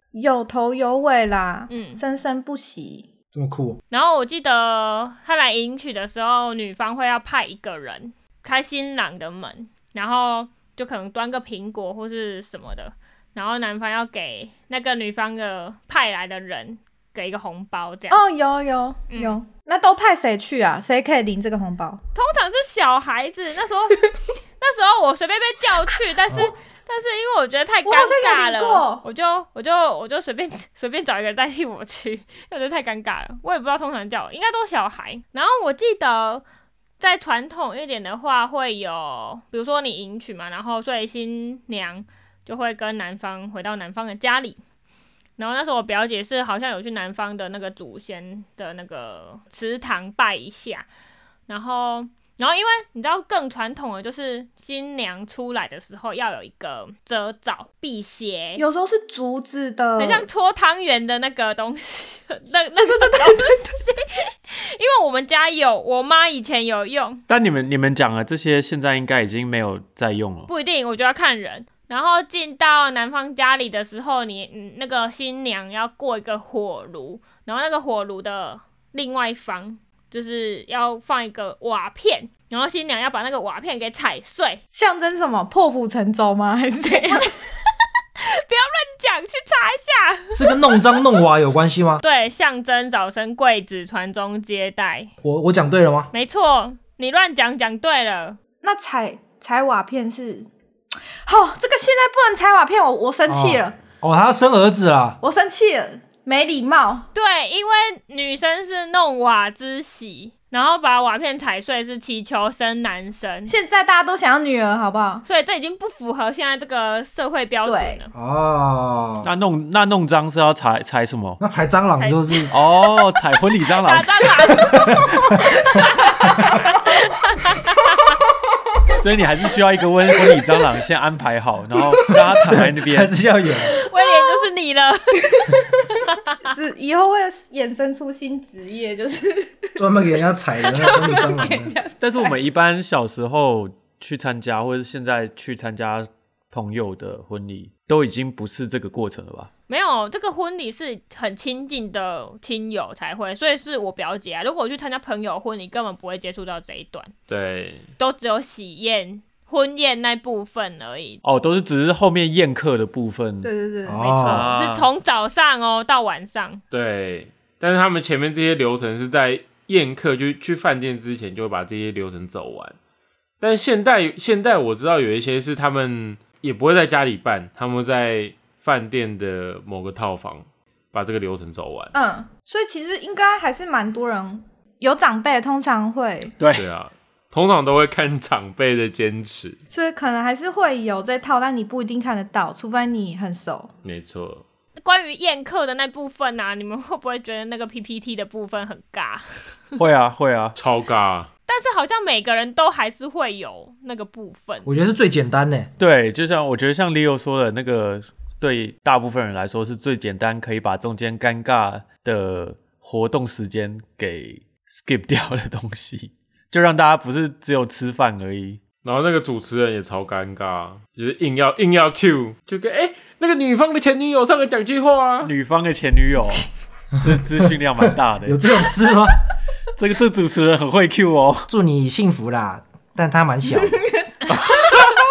有头有尾啦，嗯生生不息。这么酷哦然后我记得他来迎娶的时候，女方会要派一个人开新郎的门，然后就可能端个苹果或是什么的，然后男方要给那个女方的派来的人给一个红包，这样、哦，有有嗯有，那都派谁去啊？谁可以领这个红包？通常是小孩子。 那时候那时候我随便被叫去，但是。但是因为我觉得太尴哦我好像尬有领了，过我就我就我就随便 随便找一个人代替我去，因为我觉得太尴尬了。我也不知道通常叫，应该都是小孩。然后我记得在传统一点的话，会有比如说你迎娶嘛，然后所以新娘就会跟男方回到男方的家里。然后那时候我表姐是好像有去男方的那个祖先的那个祠堂拜一下，然后然后因为你知道更传统的就是新娘出来的时候要有一个遮罩辟邪，有时候是竹子的，很像搓汤圆的那个东西，那那个东西， 因为我们家有，我妈以前有用，但你们你们讲的这些现在应该已经没有在用了。不一定，我觉得要看人。然后进到男方家里的时候，你嗯那个新娘要过一个火炉，然后那个火炉的另外一方就是要放一个瓦片，然后新娘要把那个瓦片给踩碎，象征什么破釜沉舟吗？ 还是怎样？讲去查一下。是跟弄脏弄瓦有关系吗？对，象征早生贵子，传宗接代，我我讲对了吗？没错，你乱讲讲对了。那踩踩瓦片是，哦，这个现在不能踩瓦片，我我生气啊了，哦，他要生儿子啦，我生气了，没礼貌。对，因为女生是弄瓦之喜，然后把瓦片踩碎是祈求生男生，现在大家都想要女儿，好不好？所以这已经不符合现在这个社会标准了。啊哦，那弄那弄脏是要踩踩什么？那踩蟑螂就是哦，踩婚礼 蟑打螂，蟑螂，所以你还是需要一个婚婚礼蟑螂先安排好，然后让他躺在那 还边。是要有，威廉就是你了。只以后会衍生出新职业，就是专门给人家踩的 那种蟑螂啊的。但是我们一般小时候去参加，或者是现在去参加朋友的婚礼，都已经不是这个过程了吧？没有，这个婚礼是很亲近的亲友才会，所以是我表姐啊。如果我去参加朋友婚礼，根本不会接触到这一段，对，都只有喜宴、婚宴那部分而已。哦，都是只是后面宴客的部分。对对对，没错，哦，啊是从早上哦到晚上。对，但是他们前面这些流程是在宴客就去饭店之前就会把这些流程走完。但现代现代我知道有一些是他们也不会在家里办，他们会在饭店的某个套房把这个流程走完。嗯，所以其实应该还是蛮多人有长辈，通常会对对啊，通常都会看长辈的坚持。所以可能还是会有这套，但你不一定看得到，除非你很熟。没错，关于宴客的那部分啊，你们会不会觉得那个 PPT 的部分很尬？会啊会啊，超尬。但是好像每个人都还是会有那个部分。我觉得是最简单的。对，就像我觉得像 Leo 说的那个，对大部分人来说是最简单，可以把中间尴尬的活动时间给 skip 掉的东西，就让大家不是只有吃饭而已。然后那个主持人也超尴尬，就是硬要硬要 Q，就跟哎、诶那个女方的前女友上来讲句话啊，女方的前女友，这资讯量蛮大的有。这种事吗？ 这个这主持人很会 Q 哦。祝你幸福啦，但他蛮小的。